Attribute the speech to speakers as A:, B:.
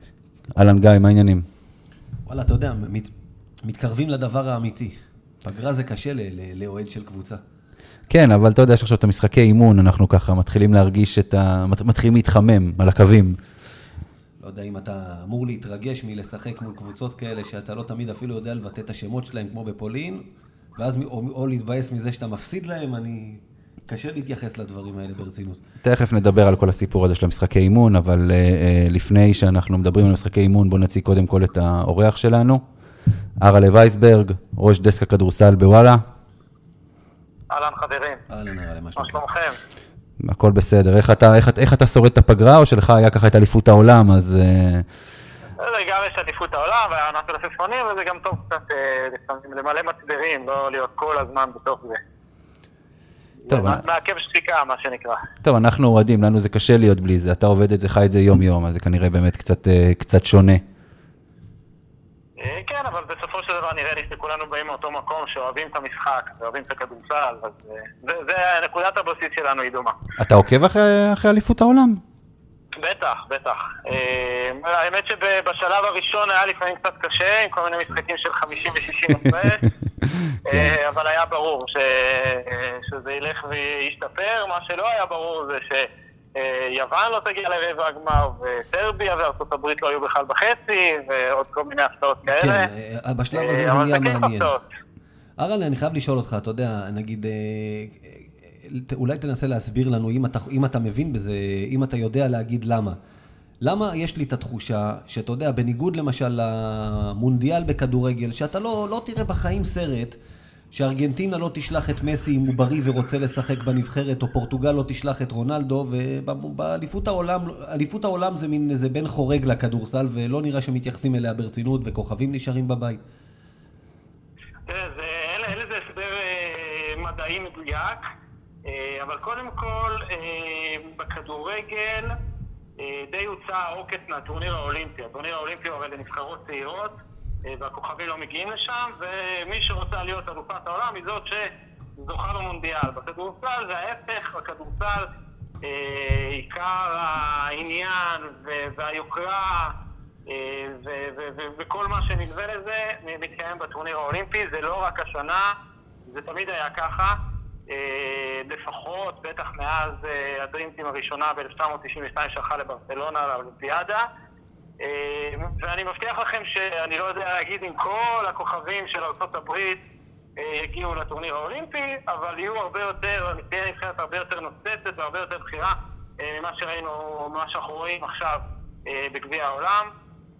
A: אהלן גיא, מה העניינים?
B: וואלה, אתה יודע, מת, מתקרבים לדבר האמיתי. פגרה זה קשה לאוהד של קבוצה.
A: כן, אבל אתה יודע, יש עכשיו את המשחקי אימון, אנחנו ככה מתחילים להרגיש את ה... מת- מתחילים להתחמם על הקווים.
B: לא יודע אם אתה אמור להתרגש מלשחק מול קבוצות כאלה שאתה לא תמיד אפילו יודע לבטא את השמות שלהם כמו בפולין, ואז או, או להתבאס מזה שאתה מפסיד להם, אני... קשה להתייחס לדברים האלה ברצינות.
A: תכף נדבר על כל הסיפור הזה של המשחקי אימון, אבל uh, uh, לפני שאנחנו מדברים על משחקי אימון, בואו נציג קודם כל את האורח שלנו. ארלה וייסברג, ראש דסק הכדורסל בוואלה.
C: אהלן חברים,
B: אהלן, אהלן, מה?
C: שלומכם?
A: הכל בסדר. איך אתה, איך, איך אתה שורד את הפגרה, או שלך היה ככה את אליפות העולם, אז... Uh,
C: זה גם יש אליפות העולם, והיה עונת אלפים וזה גם טוב קצת אה, למלא מצברים, לא להיות כל הזמן בתוך זה.
A: טוב,
C: זה
A: אה.
C: מעכב שתיקה, מה שנקרא.
A: טוב, אנחנו אוהדים, לנו זה קשה להיות בלי זה. אתה עובד את זה, חי את זה יום-יום, אז זה כנראה באמת קצת, אה, קצת שונה.
C: אה, כן, אבל בסופו של דבר נראה לי שכולנו באים מאותו מקום, שאוהבים את המשחק, ואוהבים את הכדורסל, אז זה- זה נקודת הבסיס שלנו היא דומה.
A: אתה עוקב אחרי, אחרי אליפות העולם?
C: בטח, בטח. אה, האמת שבשלב הראשון היה לפעמים קצת קשה, עם כל מיני משחקים של 50 ו-60 הפרש, אבל היה ברור ש... אה, שזה ילך וישתפר. מה שלא היה ברור זה שיוון לא תגיע לרבע הגמר, וסרביה וארצות הברית לא היו בכלל בחצי, ועוד כל מיני הפתעות כאלה.
B: כן, אה, בשלב הזה זה נהיה מעניין. אהלן, אני חייב לשאול אותך, אתה יודע, נגיד, אולי תנסה להסביר לנו, אם אתה, אם אתה מבין בזה, אם אתה יודע להגיד למה. למה יש לי את התחושה שאתה יודע, בניגוד למשל למונדיאל בכדורגל, שאתה לא, לא תראה בחיים סרט שארגנטינה לא תשלח את מסי אם הוא בריא ורוצה לשחק בנבחרת, או פורטוגל לא תשלח את רונלדו, ובאליפות העולם, אליפות העולם זה מין איזה בן חורג לכדורסל, ולא נראה שמתייחסים אליה ברצינות, וכוכבים נשארים בבית.
C: תראה, זה, אין, לזה הסבר אה, מדעי מדויק, אבל קודם כל, אה, בכדורגל אה, די הוצא העוקץ מהטורניר האולימפי. הטורניר האולימפי הוא הרי לנבחרות צעירות, אה, והכוכבים לא מגיעים לשם, ומי שרוצה להיות אלופת העולם היא זאת שזוכה במונדיאל. בכדורסל זה ההפך, בכדורסל אה, עיקר העניין והיוקרה אה, וכל מה שנלווה לזה מתקיים בטורניר האולימפי, זה לא רק השנה, זה תמיד היה ככה, אה, לפחות, בטח מאז אה, הדרימטים הראשונה ב-1992 שהלכה לברצלונה, לאולימפיאדה. אה, ואני מבטיח לכם שאני לא יודע להגיד אם כל הכוכבים של ארה"ב אה, יגיעו לטורניר האולימפי, אבל יהיו הרבה יותר, תהיה נבחרת הרבה יותר נוצצת והרבה יותר בכירה אה, ממה שראינו, ממה שאנחנו רואים עכשיו אה, בגביע העולם.